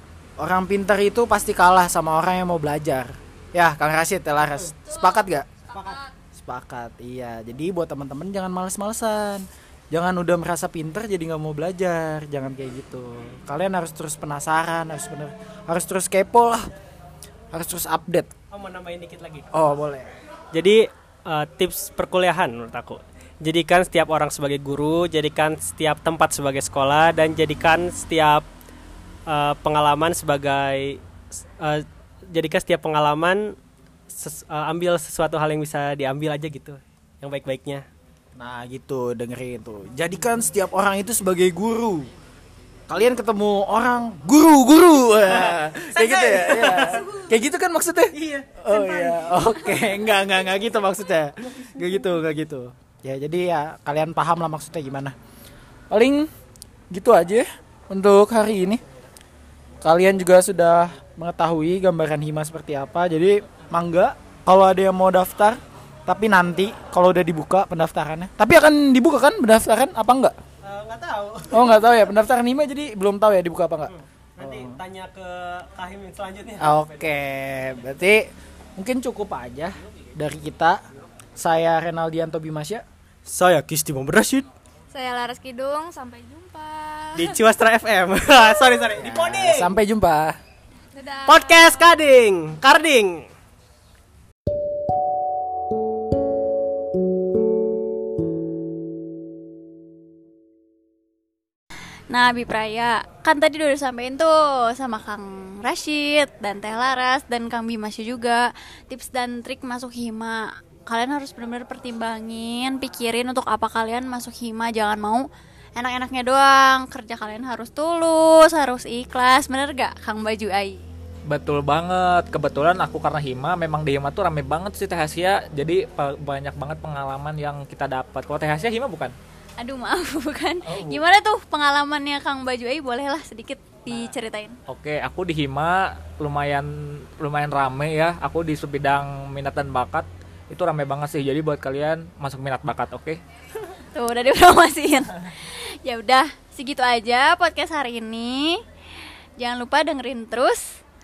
Orang pintar itu pasti kalah sama orang yang mau belajar. Ya, Kang Rashid, Telaras. Sepakat gak? Sepakat. Sepakat, iya. Jadi buat teman-teman jangan males-malesan. Jangan udah merasa pinter jadi nggak mau belajar. Jangan kayak gitu. Kalian harus terus penasaran, harus bener, harus terus kepo lah. Harus terus update. Oh, mau nambahin dikit lagi. Oh, boleh. Jadi eh, tips perkuliahan menurut aku. Jadikan setiap orang sebagai guru, jadikan setiap tempat sebagai sekolah dan jadikan setiap eh, pengalaman sebagai eh, jadikan setiap pengalaman ses- eh, ambil sesuatu hal yang bisa diambil aja gitu. Yang baik-baiknya. Nah, gitu, dengerin tuh. Jadikan setiap orang itu sebagai guru. Kalian ketemu orang guru, guru. Wah, kayak gitu ya. iya. Kayak gitu kan maksudnya? Iya. Oh iya, oke, enggak enggak enggak gitu maksudnya, enggak gitu enggak gitu. Ya jadi ya kalian paham lah maksudnya gimana. Paling gitu aja untuk hari ini. Kalian juga sudah mengetahui gambaran hima seperti apa. Jadi mangga kalau ada yang mau daftar, tapi nanti kalau udah dibuka pendaftarannya. Tapi akan dibuka kan pendaftaran apa enggak? Nggak tahu. Oh nggak tahu ya pendaftaran hima jadi belum tahu ya dibuka apa enggak. Nanti tanya ke Kahim selanjutnya. Oke, berarti mungkin cukup aja dari kita. Saya Renaldianto Bimasya. Saya Kisti Muhammad Rashid saya Laras Kidung sampai jumpa di Ciwastra FM. sorry sorry di Poding. Sampai jumpa. dadah Podcast Kading, Karding. Nah, Abi Praya, kan tadi udah disampaikan tuh sama Kang Rashid dan Teh Laras dan Kang Bimasya juga tips dan trik masuk hima. Kalian harus benar-benar pertimbangin, pikirin untuk apa kalian masuk hima, jangan mau enak-enaknya doang. Kerja kalian harus tulus, harus ikhlas. Bener gak, Kang Baju Ai? Betul banget. Kebetulan aku karena Hima memang di Hima tuh rame banget sih Teh Asia. Jadi banyak banget pengalaman yang kita dapat. Kalau Teh Asia Hima bukan? Aduh maaf bukan. Gimana tuh pengalamannya Kang Baju Ai? Bolehlah sedikit diceritain. Oke, aku di Hima lumayan lumayan rame ya. Aku di bidang minat dan bakat itu rame banget sih. Jadi buat kalian masuk minat bakat, oke? Tuh udah dipromosiin. ya udah, segitu aja podcast hari ini. Jangan lupa dengerin terus